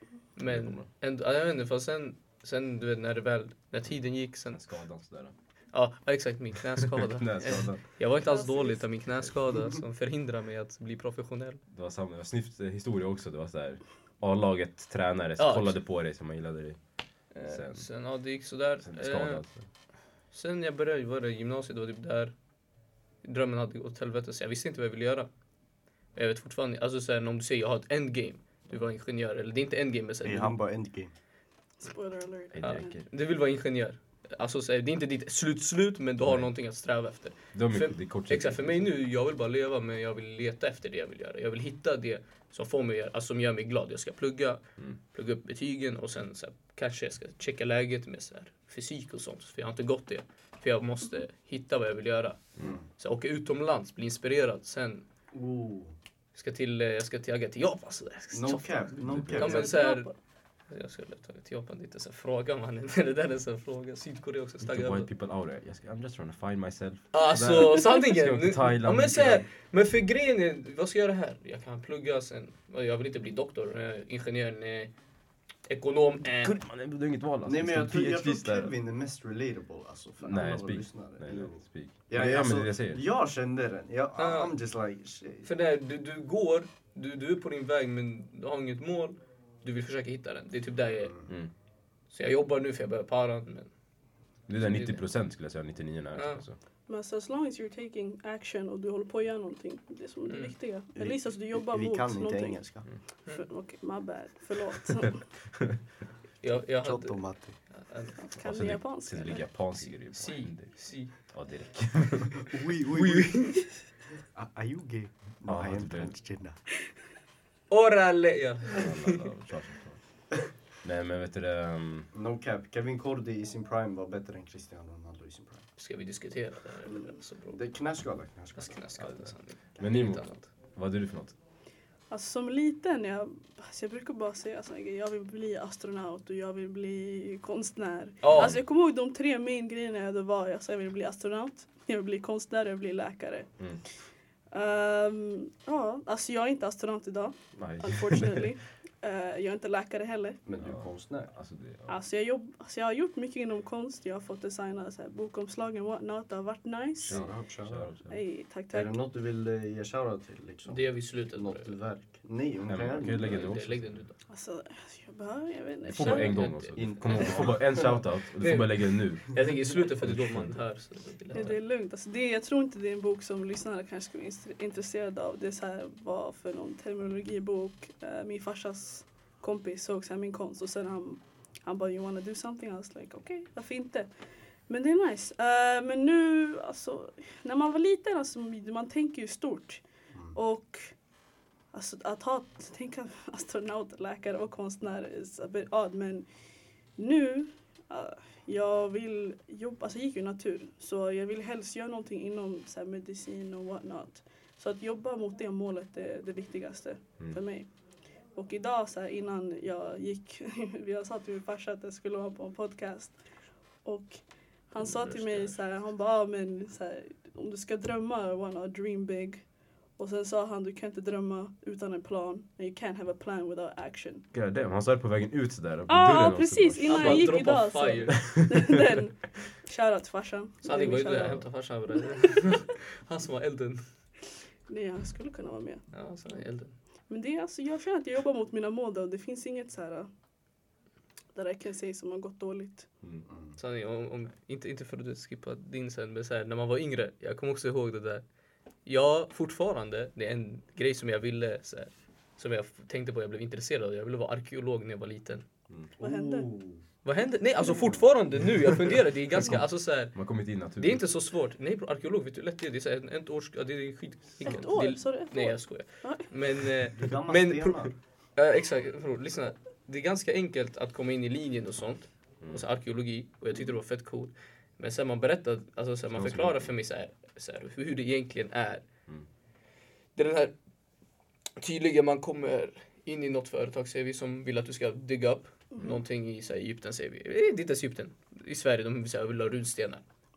Det Men kommer. ändå, ja, jag vet inte, fast sen, sen du vet när det väl, när tiden gick sen. Skadan sådär. Ja, exakt min knäskada. Knäskadan. jag var inte alls dålig utan min knäskada som förhindrar mig att bli professionell. Det var samma, det var snyft eh, historia också. Det var såhär, A-laget tränare Ja, kollade på dig som man gillade dig. Eh, Sen- Sen, ja det gick sådär. Sen Eh, skadad. Sen jag började vara i gymnasiet, det var typ där drömmen hade gått åt helvete. Så jag visste inte vad jag ville göra. Och Jag vet fortfarande, alltså så här, om du säger jag har ett endgame, du var ingenjör, eller det är inte endgame men så här, Är du- han bara endgame? Spoiler alert. Nej, det ja, räcker. du vill vara ingenjör. Alltså så här, det är inte ditt slut-slut men du har Nej. någonting att sträva efter. Det var För- mycket, det är kortsiktigt. Exakt, för mig nu, jag vill bara leva men jag vill leta efter det jag vill göra. Jag vill hitta det som får mig, alltså, som gör mig glad. Jag ska plugga, plugga upp betygen och sen så här, kanske jag ska checka läget med så här, fysik och sånt. För jag har inte gått det. För jag måste hitta vad jag vill göra. Mm. Så här, åka utomlands, bli inspirerad. Sen Oh. ska till, eh, jag ska tagga till Japan. Så där. Jag ska No tjoffa. cap, no Ja, Ja, cap. men så här, Jag skulle ta till Japan, det är inte så här fråga mannen. Det där är en sån här fråga. Sydkorea också, Lite stagga white över. people aura. Jag ska, I'm just trying to find myself. Alltså Sådär. Ska sanningen! åka till Nu- Ja, Thailand, men, så Thailand. här, men för grejen är, vad ska jag göra här? Jag kan plugga sen. Jag vill inte bli doktor, nej. ingenjör, nej. Ekonom, eh. nej. Kul, man, det är inget val alltså. Nej men jag tror, jag PhD tror där. Kevin är mest relatable alltså för alla Nej, våra speak. lyssnare. Nej, nej, speak. Ja, Nej, ja, alltså, men det är det jag säger. jag kände den. Jag, Ja. I'm just like shit. För det här, du, du går, du, du är på din väg men du har inget mål. Du vill försöka hitta den. Det är typ där jag är. Mm. Så jag jobbar nu för jag börjar paran. Men Det är där 90 procent skulle jag säga, 99 när. Ja. Alltså. Men så as long as you're taking action och du håller på att göra någonting. Det är som det Mm. viktiga. Vi- Eller alltså du jobbar vi, mot vi kan inte någonting. engelska. För- Okej, my bad. Förlåt. jag, jag hade... Chotto matte. en- kan Och sen du Alltså, det- japanska? Sen det ligger japanska grejer på. Si, Det- si. Ja, det räcker. Oui, oui, oui. A- Are you gay? No, Ja, I am typ det. transgender. Orale! Ja. Kör, kör, kör. Nej men vet du det... ehm, No cap. Kevin Kordi i sin prime var bättre än Cristiano Ronaldo i sin prime. Ska vi diskutera det här eller? Så bra. Det är knäskada, Fast knäskada. knaskande sanning. Men Det är Nimo. inget annat. Vad är du för något? Alltså som liten, jag, alltså, jag brukar bara säga såna här grejer. jag vill bli astronaut och jag vill bli konstnär. Ja. Alltså jag kommer ihåg de tre main grejerna jag hade var, alltså, jag vill bli astronaut, jag vill bli konstnär och jag vill bli läkare. Mm. Ehm, ja, alltså jag är inte astronaut idag, Nej. unfortunately. Eh, jag är inte läkare heller. Men du är Ja. konstnär. Alltså det... ja. Alltså jag, jobb, alltså jag har gjort mycket inom konst, jag har fått designa så här, bokomslagen och whatnot, det har varit nice. Shout out, shout out. Kör, kör. Hej, tack Är tack. det något du vill eh, ge shoutout till? Liksom? Det är vi i slutet. på Något det. verk? Nej, hon men kan man kan ju ju lägga det Det- också. Lägg den nu då. Alltså jag behöver, jag vet inte. Du får bara en Känner- gång också. Inte. Kom ihåg, du får bara en shoutout och du får bara lägga den nu. Jag tänker i slutet för det är då man hör. Så det blir Nej, lättare. det är lugnt. Alltså, det, jag tror inte det är en bok som lyssnarna kanske skulle vara inst- intresserade av. Det är så här, vad för någon terminologibok. Eh, min farsas kompis såg så här, min konst och sen han, han bara “you wanna do something?” I was like “okej, varför inte?” Men det är nice. Eh, men nu, alltså, när man var liten, alltså, man tänker ju stort. Mm. Och alltså, att ha, tänka astronaut, läkare och konstnär is a bit odd. Men nu, eh, jag vill jobba, alltså jag gick ju natur. Så jag vill helst göra någonting inom så här, medicin och whatnot. Så att jobba mot det målet är det viktigaste Mm. för mig. Och idag så här, innan jag gick, jag sa till min farsa att jag skulle vara på en podcast. Och han sa till mig så här, han bara, ah, men så här, om du ska drömma, wanna dream big. Och sen sa han, du kan inte drömma utan en plan. And you can't have a plan without action. God damn, han sa det på vägen ut sådär. På Ja, dörren också. precis. Innan bara jag gick drop of idag så- fire. Den. Shoutout till farsan. Sanning var ju där, Shoutout. hämta farsan över det. Han som var elden. Nej, han skulle kunna vara med. Ja, han som var elden. Men det är alltså, jag känner att jag jobbar mot mina mål då. och det finns inget så här äh, där jag kan säga som har gått dåligt. Mm. Sanning, om, om, inte, inte för att du skippar din sen, men så här, när man var yngre, jag kommer också ihåg det där. Ja, fortfarande, det är en grej som jag ville, så här, som jag f- tänkte på, jag blev intresserad av. Jag ville vara arkeolog när jag var liten. Vad hände? Oh. Vad hände? Nej, Mm. alltså fortfarande nu, jag funderar, det är ganska, alltså så här, Man har kommit in i naturen. det är inte så svårt. Nej bro, arkeolog, vet du hur lätt det är? Det är så här, ett års, ja, det är skitenkelt. Ett år? Det är- Sa du ett Nej, år? jag skojar. Ja. Men... Eh, Du dammar Men stenar. Ja, exakt. Bror, lyssna. Det är ganska enkelt att komma in i linjen och sånt. Och så arkeologi. Och jag tyckte det var fett coolt. Men sen man berättar, alltså sen man förklarar för mig så här, så här, hur hur det egentligen är. Mm. Det är den här tydliga, man kommer in i något företag säger vi som vill att du ska digga upp någonting i så här, Egypten säger vi. Eh, Det är inte ens Egypten. I Sverige de vill, så här, vill ha runstenar.